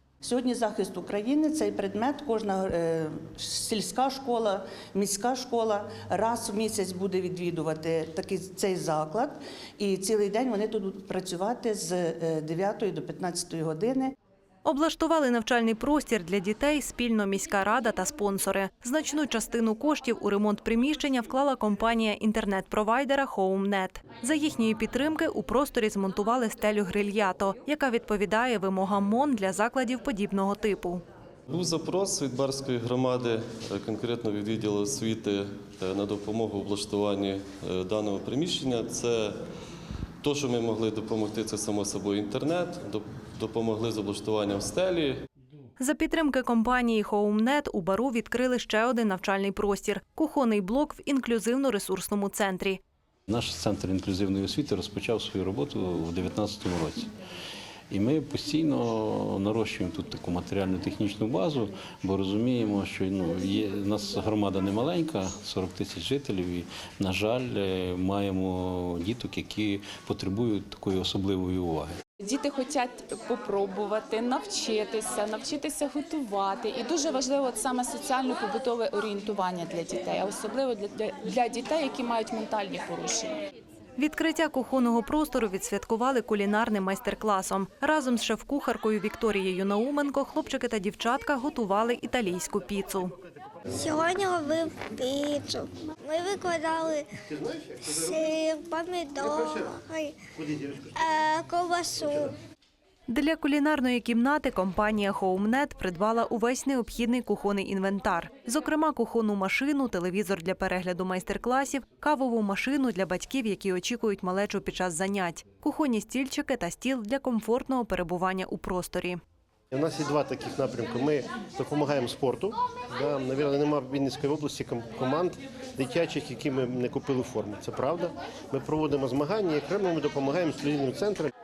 Сьогодні захист України цей предмет. Кожна е, сільська школа, міська школа раз в місяць буде відвідувати такий цей заклад, і цілий день вони тут будуть працювати з е, 9 до 15 години. Облаштували навчальний простір для дітей спільно міська рада та спонсори. Значну частину коштів у ремонт приміщення вклала компанія інтернет-провайдера HomeNet. За їхньої підтримки у просторі змонтували стелю грильято, яка відповідає вимогам МОН для закладів подібного типу. Був запрос від Барської громади, е, конкретно від відділу освіти е, на допомогу облаштуванні е, даного приміщення. Це те, що ми могли допомогти, це само собою інтернет, допомогли з облаштуванням стелі. За підтримки компанії HomeNet у бару відкрили ще один навчальний простір кухонний блок в інклюзивно-ресурсному центрі. Наш центр інклюзивної освіти розпочав свою роботу у 2019 році. І ми постійно нарощуємо тут таку матеріально-технічну базу, бо розуміємо, що ну, є, у нас громада не маленька, 40 тисяч жителів, і, на жаль, маємо діток, які потребують такої особливої уваги. Діти хочуть попробувати навчитися, навчитися готувати. І дуже важливо саме соціально-побутове орієнтування для дітей, а особливо для дітей, які мають ментальні порушення. Відкриття кухонного простору відсвяткували кулінарним майстер-класом. Разом з шеф-кухаркою Вікторією Науменко хлопчики та дівчатка готували італійську піцу. Сьогодні робив піцу. Ми викладали сир, помідори, е, ковбасу. Для кулінарної кімнати компанія HomeNet придбала увесь необхідний кухонний інвентар, зокрема кухонну машину, телевізор для перегляду майстер-класів, кавову машину для батьків, які очікують малечу під час занять, кухонні стільчики та стіл для комфортного перебування у просторі. У нас є два таких напрямки. Ми допомагаємо спорту. Да, навірно, немає в Вінницької області команд дитячих, які ми не купили форму. Це правда. Ми проводимо змагання і окремо ми допомагаємо студійним центрам.